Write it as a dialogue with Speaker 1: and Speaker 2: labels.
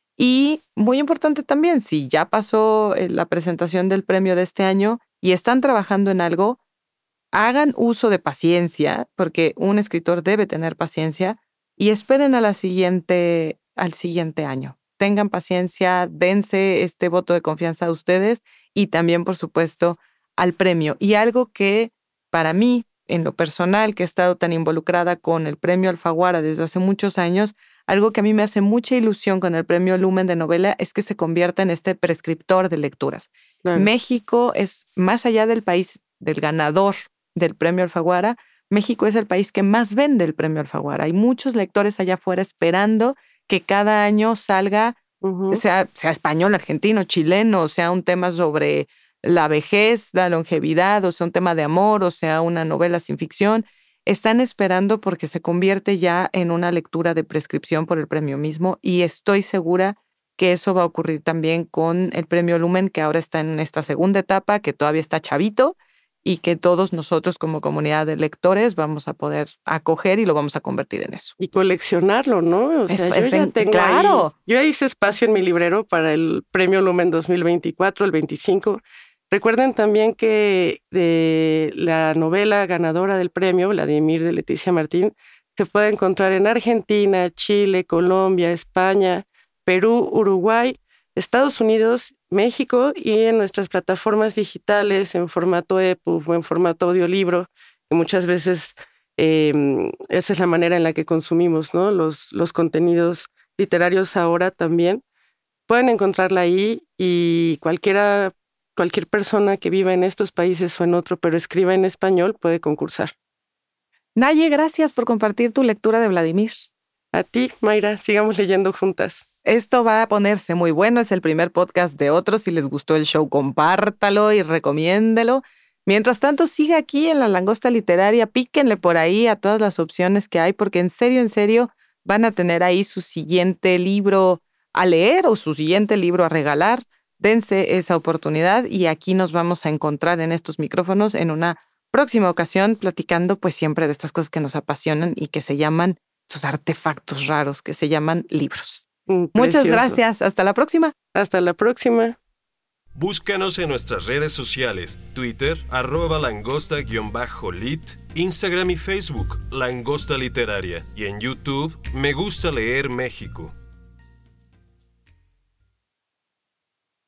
Speaker 1: Y muy importante también, si ya pasó eh, la presentación del premio de este año y están trabajando en algo, hagan uso de paciencia, porque un escritor debe tener paciencia, y esperen a siguiente, al siguiente año. Tengan paciencia, dense este voto de confianza a ustedes y también, por supuesto, al premio. Y algo que para mí, en lo personal, que he estado tan involucrada con el premio Alfaguara desde hace muchos años, algo que a mí me hace mucha ilusión con el premio Lumen de novela es que se convierta en este prescriptor de lecturas. México es, más allá del país del ganador del premio Alfaguara, México es el país que más vende el premio Alfaguara. Hay muchos lectores allá afuera esperando que cada año salga, sea, sea español, argentino, chileno, sea un tema sobre la vejez, la longevidad, o sea un tema de amor, o sea una novela sin ficción están esperando porque se convierte ya en una lectura de prescripción por el premio mismo y estoy segura que eso va a ocurrir también con el premio Lumen, que ahora está en esta segunda etapa, que todavía está chavito y que todos nosotros como comunidad de lectores vamos a poder acoger y lo vamos a convertir en eso.
Speaker 2: Y coleccionarlo, ¿no? O sea, yo ya tengo claro. yo hice espacio en mi librero para el Premio Lumen 2024, el 25. Recuerden también que de la novela ganadora del premio, Vladimir de Leticia Martín, se puede encontrar en Argentina, Chile, Colombia, España, Perú, Uruguay, Estados Unidos, México y en nuestras plataformas digitales en formato EPUB o en formato audiolibro, que muchas veces em, esa es la manera en la que consumimos los, los contenidos literarios ahora también. Pueden encontrarla ahí y cualquiera cualquier persona que viva en estos países o en otro, pero escriba en español, puede concursar.
Speaker 1: Naye, gracias por compartir tu lectura de Vladimir.
Speaker 2: A ti, Mayra, sigamos leyendo juntas.
Speaker 1: Esto va a ponerse muy bueno, es el primer podcast de otros. Si les gustó el show, compártalo y recomiéndelo. Mientras tanto, siga aquí en la langosta literaria, píquenle por ahí a todas las opciones que hay, porque en serio, en serio, van a tener ahí su siguiente libro a leer o su siguiente libro a regalar dense esa oportunidad y aquí nos vamos a encontrar en estos micrófonos en una próxima ocasión platicando pues siempre de estas cosas que nos apasionan y que se llaman esos artefactos raros que se llaman libros. Mm, Muchas gracias. Hasta la próxima.
Speaker 2: Hasta la próxima.
Speaker 3: Búscanos en nuestras redes sociales, Twitter, arroba langosta-lit, Instagram y Facebook, Langosta Literaria, y en YouTube, Me Gusta Leer México.